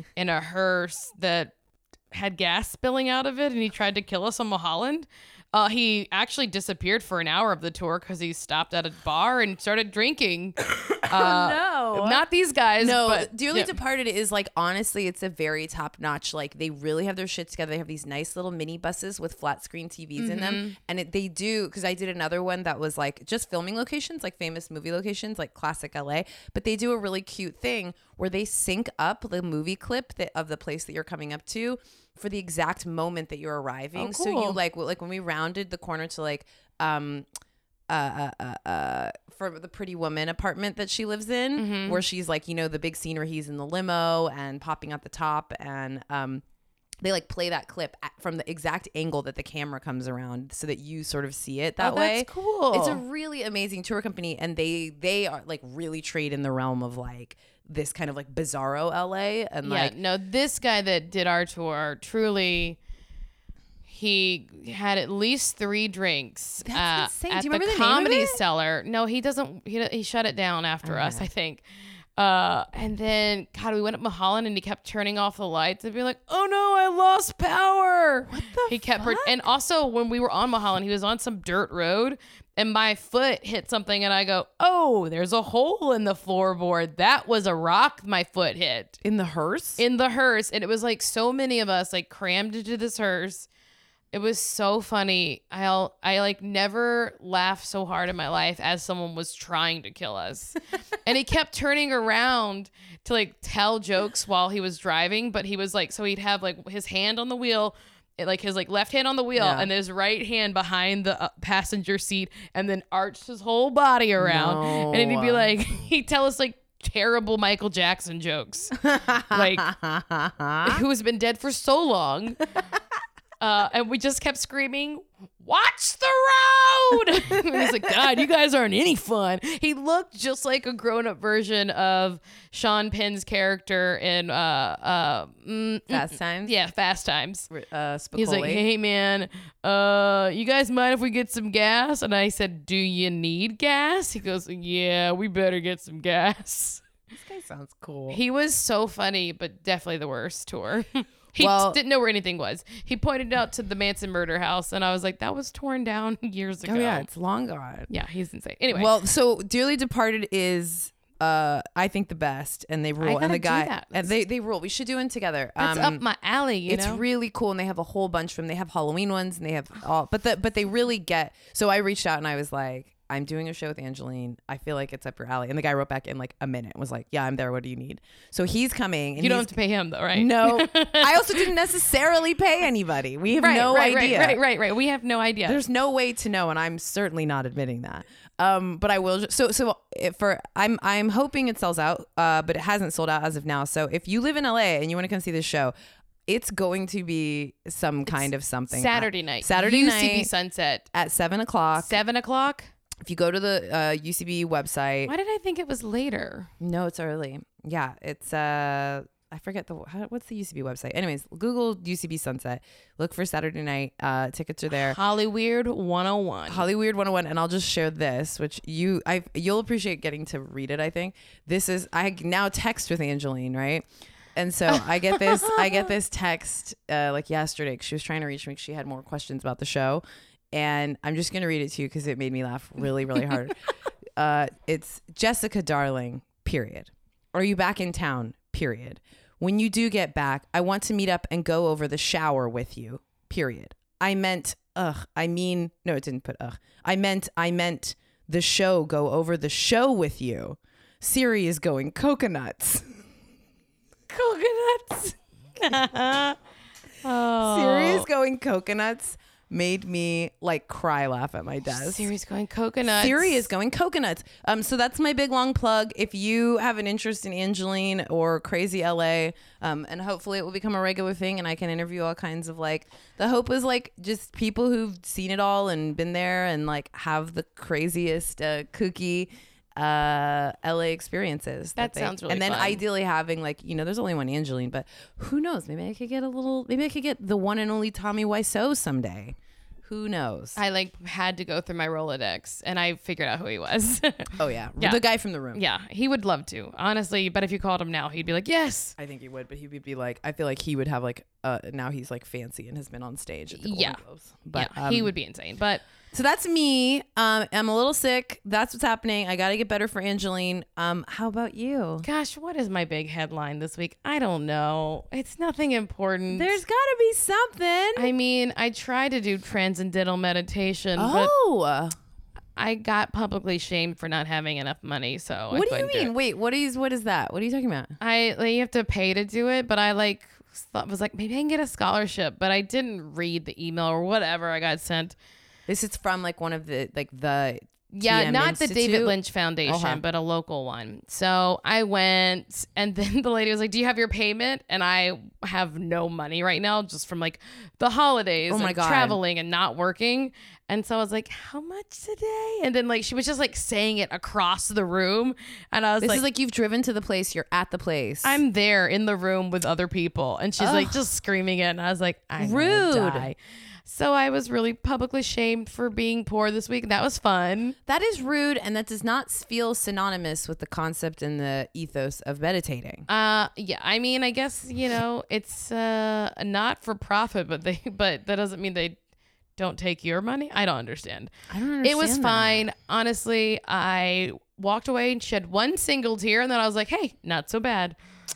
in a hearse that had gas spilling out of it, and he tried to kill us on Mulholland. Uh, he actually disappeared for an hour of the tour because he stopped at a bar and started drinking. Uh, no. Not these guys. No, but, Dearly yeah. Departed is like honestly, it's a very top notch. Like they really have their shit together. They have these nice little mini buses with flat screen TVs in Mm-hmm. them, and it, they do because I did another one that was like just filming locations, like famous movie locations, like classic LA. But they do a really cute thing where they sync up the movie clip that, of the place that you're coming up to for the exact moment that you're arriving. Oh, So you cool. like w- like when we rounded the corner to like um uh, uh, uh, uh, for the pretty woman apartment that she lives in, Mm-hmm. where she's like, you know, the big scene where he's in the limo and popping out the top, and um, they like play that clip at, from the exact angle that the camera comes around, so that you sort of see it that Oh, way. That's cool. It's a really amazing tour company, and they they are like really trade in the realm of like this kind of like bizarro LA and yeah. like no, this guy that did our tour truly. He had at least three drinks That's uh, insane. Do at you remember the name of comedy it? Oh, cellar. No, he doesn't. He, he shut it down after us, I think. Uh, and then God, we went up Mulholland and he kept turning off the lights and be like, "Oh no, I lost power." What the He kept, per- and also when we were on Mulholland, he was on some dirt road, and my foot hit something, and I go, "Oh, there's a hole in the floorboard. That was a rock my foot hit." in the hearse. in the hearse and it was like so many of us like crammed into this hearse it was so funny i'll i like never laughed so hard in my life as someone was trying to kill us and he kept turning around to like tell jokes while he was driving but he was like so he'd have like his hand on the wheel it, like his like left hand on the wheel Yeah. and his right hand behind the uh, passenger seat and then arched his whole body around and he'd be No. like he'd tell us like terrible michael jackson jokes like who's been dead for so long. Uh, and we just kept screaming, "Watch the road!" and he's like, "God, you guys aren't any fun." He looked just like a grown-up version of Sean Penn's character in uh, uh, mm, mm, Fast times. yeah, Fast Times. Uh, He's like, Spicoli. "Hey man, uh, you guys mind if we get some gas?" And I said, "Do you need gas?" He goes, "Yeah, we better get some gas." this guy sounds cool. He was so funny, but definitely the worst tour. he Well- just didn't know where anything was. He pointed out to the Manson murder house, and I was like, that was torn down years ago. oh yeah, it's long gone. Yeah, he's insane. Anyway, Well, so Dearly Departed is uh I think the best and they rule gotta and the do guy that. and they they rule. We should do one together. Um, that's up my alley. You it's know? really cool and they have a whole bunch of them. They have Halloween ones and they have all but the but they really get so I reached out and I was like I'm doing a show with Angeline. I feel like it's up your alley. And the guy wrote back in like a minute and was like, Yeah, I'm there. What do you need? So he's coming. And you don't have he's- to pay him though, right? No. I also didn't necessarily pay anybody. We have right, no right, idea. Right, right, right, right. We have no idea. There's no way to know, and I'm certainly not admitting that. Um, but I will. ju- So, so if for I'm I'm hoping it sells out, uh, but it hasn't sold out as of now. So if you live in LA and you want to come see this show, it's going to be some kind of something Saturday night. Saturday UCB night. Sunset, at seven o'clock. seven o'clock. If you go to the uh, UCB website, Why did I think it was later? no, it's early. Yeah, it's uh, I forget the how, what's the UCB website. Anyways, Google UCB Sunset. Look for Saturday night. Uh, tickets are there. Holly Weird 101. Holly Weird 101 and I'll just share this which you I you'll appreciate getting to read it I think. This is I now text with Angeline, right? And so I get this I get this text uh, like yesterday 'cause she was trying to reach me 'cause she had more questions about the show and I'm just going to read it to you cuz it made me laugh really really hard. uh, it's Jessica darling. Period. Are you back in town? Period. When you do get back, I want to meet up and go over the shower with you. Period. I meant, ugh, I mean, no, it didn't put ugh. I meant, I meant the show, go over the show with you. Siri is going coconuts. Coconuts. oh. Siri is going coconuts made me like cry laugh at my desk. Siri's going coconuts. Siri is going coconuts. Um, so that's my big long plug. If you have an interest in Angeline or Crazy LA, um, and hopefully it will become a regular thing, and I can interview all kinds of like the hope is like just people who've seen it all and been there and like have the craziest uh, kooky uh LA experiences. That sounds really And then fun. ideally having like you know, there's only one Angeline, but who knows? Maybe I could get a little. Maybe I could get the one and only Tommy Wiseau someday. Who knows? I like had to go through my Rolodex and I figured out who he was. oh yeah. Yeah. the guy from the room. yeah, he would love to. Honestly, but if you called him now, he'd be like, "Yes." I think he would, but he would be like, I feel like he would have like, uh, now he's like fancy and has been on stage at the Golden Yeah. Globes. But yeah, he um, would be insane. But So that's me. Um, I'm a little sick. That's what's happening. I got to get better for Angeline. Um, how about you? gosh, what is my big headline this week? I don't know. It's nothing important. There's got to be something. I mean, I tried to do transcendental meditation, but oh, I got publicly shamed for not having enough money. So I what do you couldn't it. mean? Wait, what is what is that? What are you talking about? I like, you have to pay to do it, but I like thought, was like maybe I can get a scholarship, but I didn't read the email or whatever I got sent. This is from like one of the like the Yeah, TM not the David Institute? Uh-huh. Lynch Foundation, Okay. but a local one. So I went, and then the lady was like, "Do you have your payment?" And I have no money right now, just from like the holidays, Oh my and God. traveling and not working. And so I was like, "How much today?" And then like she was just like saying it across the room, and I was This like. is like you've driven to the place. You're at the place. I'm there in the room with other people, and she's like just screaming it, and I was like, I'm rude. Rude. So I was really publicly shamed for being poor this week. and That was fun. That is rude, and that does not feel synonymous with the concept and the ethos of meditating. Uh, yeah. I mean, I guess you know it's uh not for profit, but they but that doesn't mean they don't take your money. I don't understand. I don't It was understand that. fine, honestly. I walked away and shed one single tear, and then I was like, hey, not so bad.